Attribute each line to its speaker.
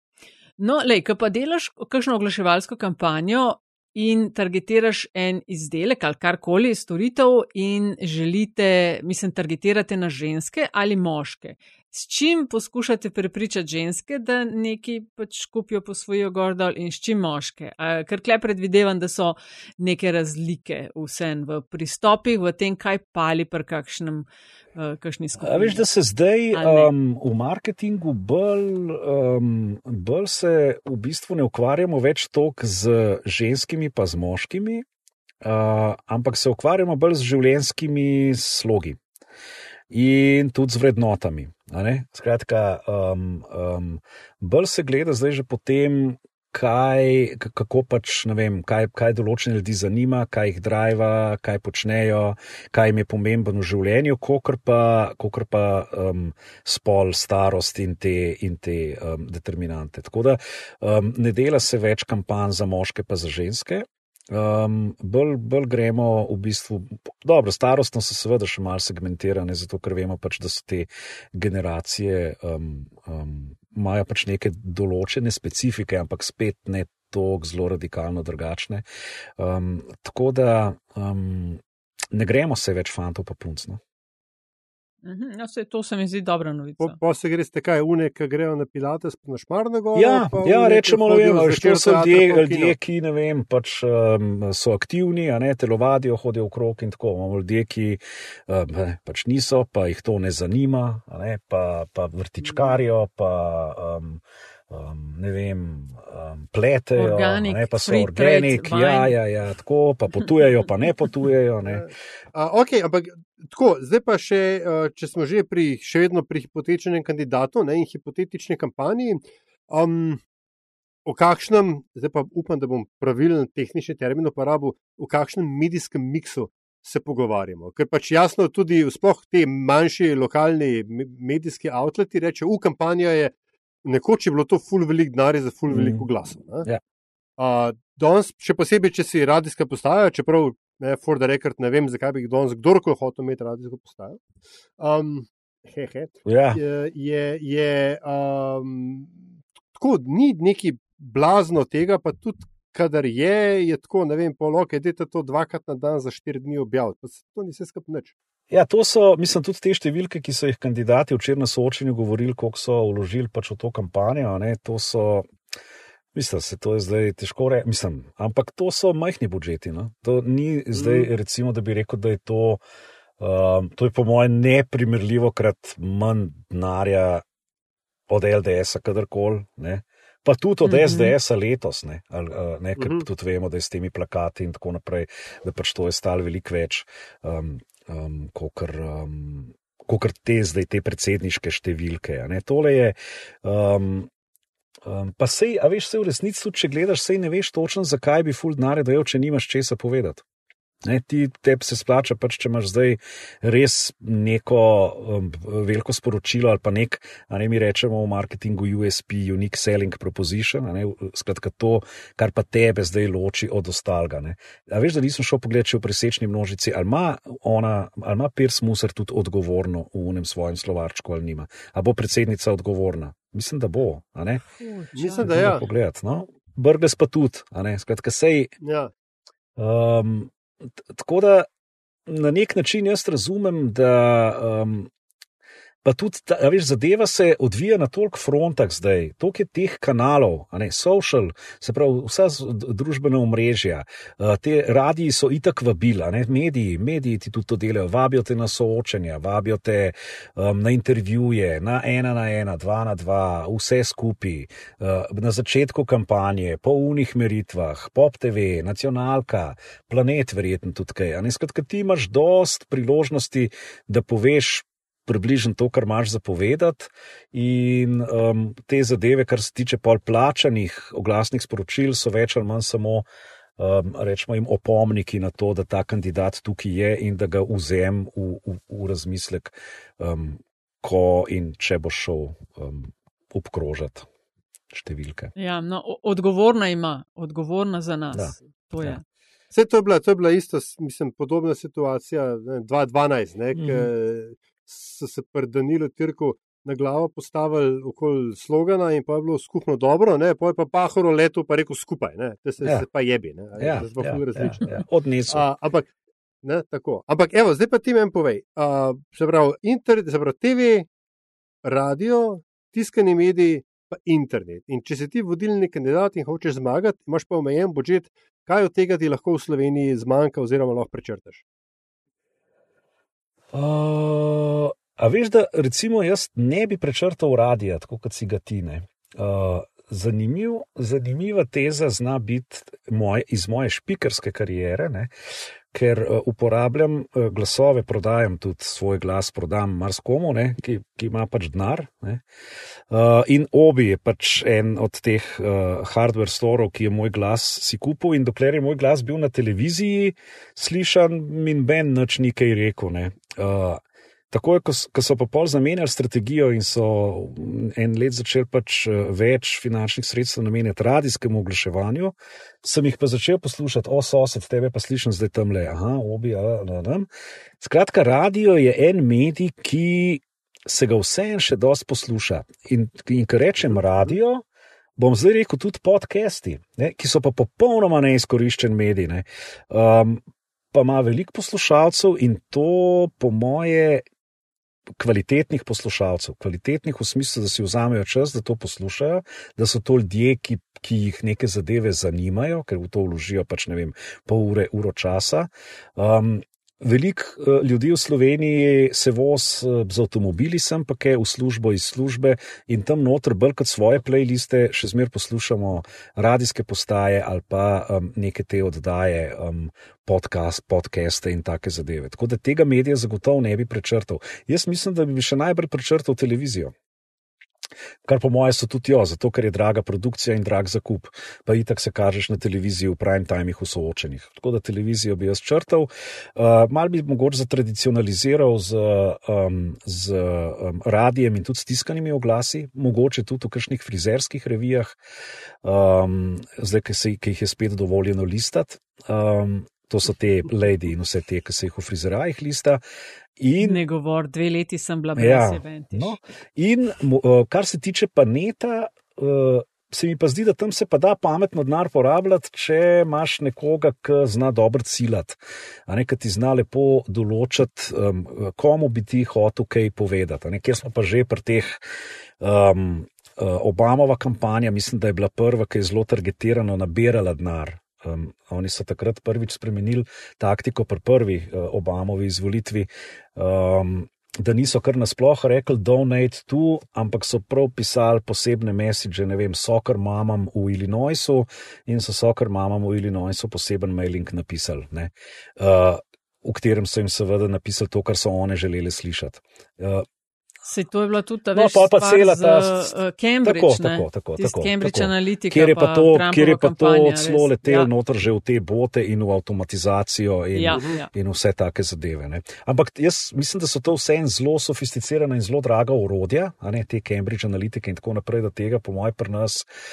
Speaker 1: No, lej, ko pa delaš kakšno oglaševalsko kampanjo, in targetiraš en izdelek ali karkoli, storitev, in želite, mislim, targetirate na ženske ali moške. S čim poskušate prepričati ženske, da nekaj pač kupijo po svojo gordol, in s čim moške? Ker klep predvidevam, da so neke razlike vsem v pristopih, v tem, kaj pali pri kakšnem uh, kakšni skupini.
Speaker 2: Veš, da se zdaj um, v marketingu bolj, um, bolj se v bistvu ne ukvarjamo več toliko z ženskimi, pa z moškimi, uh, ampak se ukvarjamo bolj z življenjskimi slogi in tudi z vrednotami. Skratka, um, um, bolj se gleda zdaj že potem, kaj, kako pač, ne vem, kaj, kaj določene ljudi zanima, kaj jih driva, kaj počnejo, kaj jim je pomembno v življenju, kot pa, pa um, spol, starost in te, in te um, determinante. Tako da um, ne dela se več kampanj za moške, pa za ženske. Um, bolj, bolj gremo v bistvu, dobro, starostno so seveda še malo segmentirane, zato ker vemo pač, da so te generacije um, um, imajo pač neke določene specifike, ampak spet ne tako zelo radikalno drugačne. Um, tako da um, ne gremo se več fantov pa puncno.
Speaker 1: Mhm, ja, se, to se mi zdi dobra novica.
Speaker 3: Po, po se greste kaj, une, ki grejo na Pilates, na Šmarno gor.
Speaker 2: Ja, ja rečemo, da to so ljudje, ljudje, ki vem, pač, um, so aktivni, a ne telovadijo, hodijo v krog in tako. Imamo ljudje, ki um, pač niso, pa jih to ne zanima, ne, pa, pa vrtičkarijo, pa. Um, um, ne vem, um, pletejo, organic, ne, pa so organik, ja, ja, ja, tako, pa potujejo, pa ne potujejo. Ne.
Speaker 3: Uh, ok, ampak tako, zdaj pa še, uh, če smo že pri, še vedno pri hipotetičnem kandidatu ne, in hipotetični kampanji. Um, O kakšnem, zdaj pa upam, da bom pravilen tehnični termin uporabil, v kakšnem medijskem miksu se pogovarjamo. Ker pač jasno, tudi sploh ti manjši lokalni medijski outleti rečejo, v kampanji je nekoč je bilo to ful velik denar za ful veliko mm. glasov.
Speaker 2: Ja.
Speaker 3: Uh, danes, še posebej, če si radijska postaja, čeprav ne, for the record, ne vem, zakaj bi danes kdorkoli hotel imeti radijsko postajo. Um, hehe.
Speaker 2: Ja.
Speaker 3: Je, je, je um, tako, ni neki blazno tega, pa tudi kadar je, je tako, ne vem, poloke, idete to dvakrat na dan za štiri dni objaviti. Pa se to ni vse skupaj nič.
Speaker 2: Ja, to so, mislim, tudi te številke, ki so jih kandidati včeraj na soočenju govorili, koliko so vložili pač v to kampanjo. Ne, to so, mislim, se to je zdaj težko reči, mislim, ampak to so majhni budžeti. No? To ni zdaj, mm. recimo, da bi rekel, da je to, um, to je po mojem neprimerljivo krat manj denarja od LDS-a, kadarkoli. Pa tudi od mm -hmm. SDS-a letos, ne, ali, ne, ker mm -hmm. tudi vemo, da je s temi plakati in tako naprej, da pač to je stalo veliko več. Um, um, kot um, te zdaj, te predsedniške številke. Tole je. Um, Um, pa sej, a veš, se v resnici, če gledaš, sej ne veš točno, zakaj bi ful denarja dajal, če nimaš česa povedati. Ne, ti tebi se splača, pač, če imaš zdaj res neko um, veliko sporočilo ali pa nek, a ne mi rečemo v marketingu USP, Unique Selling Proposition, ne, skratka to, kar pa tebe zdaj loči od ostalega. Ne. A veš, da nisem šel pogledat, če v presečni množici, ali ima ona, ali ima Pirs Muser tudi odgovorno v unem svojem slovarčku ali nima. A bo predsednica odgovorna? Mislim, da bo.
Speaker 3: Mislim, da je. Ja.
Speaker 2: Pogled, no? Brgles pa tudi, skratka, sej.
Speaker 3: Ja.
Speaker 2: Um, tako da na nek način jaz razumem, da um, pa tudi ta, veš, zadeva se odvija na toliko frontah zdaj, toliko je teh kanalov, ne, social, se pravi, vsa družbena omrežja, uh, te radiji so itak vabila, ne, mediji, mediji ti tudi to delajo, vabijo te na soočenja, vabijo te um, na intervjuje, na ena na ena, dva na dva, vse skupaj, uh, na začetku kampanje, po unih meritvah, pop TV, nacionalka, planet, verjetno tudi kaj. Skratka, ti imaš dost priložnosti, da poveš približno to, kar imaš zapovedati. In um, te zadeve, kar se tiče pol plačanih oglasnih sporočil, so več ali manj samo. Um, rečemo jim opomniki na to, da ta kandidat tukaj je in da ga vzem v, v, v razmislek, um, ko in če bo šel um, obkrožati številke.
Speaker 1: Ja, no, odgovorna ima, odgovorna za nas. Da, to je. Ja.
Speaker 3: Vse to je bila, to je bila ista, mislim, podobna situacija 2012, mm -hmm so se predanili Tirku na glavo, postavili okoli slogana in pa je bilo skupno dobro, ne, pa je pa pahoro leto pa rekel skupaj, ne, da se, ja. se pa jebi. Ne,
Speaker 2: ja,
Speaker 3: da smo ja, različni.
Speaker 2: Ja, ja. Odnesel.
Speaker 3: Ampak, ne, tako. Ampak, evo, zdaj pa ti meni povej. A, se pravi, internet, se pravi, TV, radio, tiskani mediji. Pa internet. In če si ti vodilni kandidat in hočeš zmagati, imaš pa omejen budžet, kaj od tega ti lahko v Sloveniji zmanjka, oziroma lahko prečrtaš?
Speaker 2: Uh, a veš, da recimo jaz ne bi prečrtal radija, tako kot si ga ti ne. Uh, zanimiv, zanimiva teza zna biti moj, iz moje špikerske kariere, ne? Ker uh, uporabljam uh, glasove, prodajam tudi svoj glas, prodam marskomu, ki, ki ima pač denar. Uh, in obi je pač en od teh uh, hardware storov, ki je moj glas si kupil. In dokler je moj glas bil na televiziji slišan, min ben nič ni kaj rekel. Ne? Uh, Tako je, ko, so pa pol zamenjali strategijo in so en let začeli pač uh, več finančnih sredstev namenjati radijskemu oglaševanju, sem jih pa začel poslušati, o sosed, tebe pa slišim zdaj tam le, aha, obi, a, a. Skratka, radio je en medij, ki se ga vseen še dosti posluša. In, in ko rečem radio, bom zdaj rekel tudi podcasti, ne, ki so pa popolnoma neizkoriščen medij. Ne. Um, pa ima veliko poslušalcev in to, po moje, kvalitetnih poslušalcev. Kvalitetnih v smislu, da si vzamejo čas, da to poslušajo, da so to ljudje, ki, ki jih neke zadeve zanimajo, ker v to vložijo pač ne vem, pol ure, uro časa. Um, Veliko eh, ljudi v Sloveniji se vozi eh, z avtomobili, sem pa kaj v službo iz službe in tam noter, bolj kot svoje playliste, še zmer poslušamo radijske postaje ali pa um, neke te oddaje, um, podcast, podcaste in take zadeve. Tako da tega medija zagotovo ne bi prečrtal. Jaz mislim, da bi še najbolj prečrtal televizijo. Kar po mojem so tudi jo, zato ker je draga produkcija in drag zakup. Pa itak se kažeš na televiziji v prime timih v soočenih. Tako da televizijo bi jaz črtal. Uh, mal bi mogoče zatradicionaliziral z, um, z um, radijem in tudi s tiskanimi oglasi, mogoče tudi v kakšnih frizerskih revijah, um, zdaj, ki, se, ki jih je spet dovoljeno listati. Um, to so te lady in vse te, ki se jih v frizerajih lista.
Speaker 1: In, ne govor, dve leti sem bila brez ja, sebe.
Speaker 2: No, in uh, kar se tiče paneta, uh, se mi pa zdi, da tam se pa da pametno denar porabljati, če imaš nekoga, ki zna dobro ciljati, a ne, ki ti zna lepo določiti, um, komu bi ti hotel kaj povedati. Ker smo pa že pri teh. Um, Obamova kampanja, mislim, da je bila prva, ki je zelo targetirano nabirala denar Um, oni so takrat prvič spremenili taktiko pri prvi uh, Obamovi izvolitvi, um, da niso kar nasploh rekli donate tu, ampak so prav pisali posebne mesiče, ne vem, sokar mamam v Illinoisu in so sokar mamam v Illinoisu poseben mailing napisali, uh, v katerem so jim seveda napisali to, kar so one želeli slišati. Uh,
Speaker 1: Se to je bila tudi ta
Speaker 2: no, pa, pa cela ta
Speaker 1: uh, Cambridge,
Speaker 2: tako, tako, tako,
Speaker 1: Cambridge
Speaker 2: tako.
Speaker 1: Analytica.
Speaker 2: Kjer je pa to, kjer je pa to celo letelo
Speaker 1: ja.
Speaker 2: noter že v te bote in v avtomatizacijo in,
Speaker 1: ja, ja.
Speaker 2: in vse take zadeve. Ne. Ampak jaz mislim, da so to vse en zelo sofisticirana in zelo draga urodja, a ne te Cambridge Analytica in tako naprej, da tega po mojem pri nas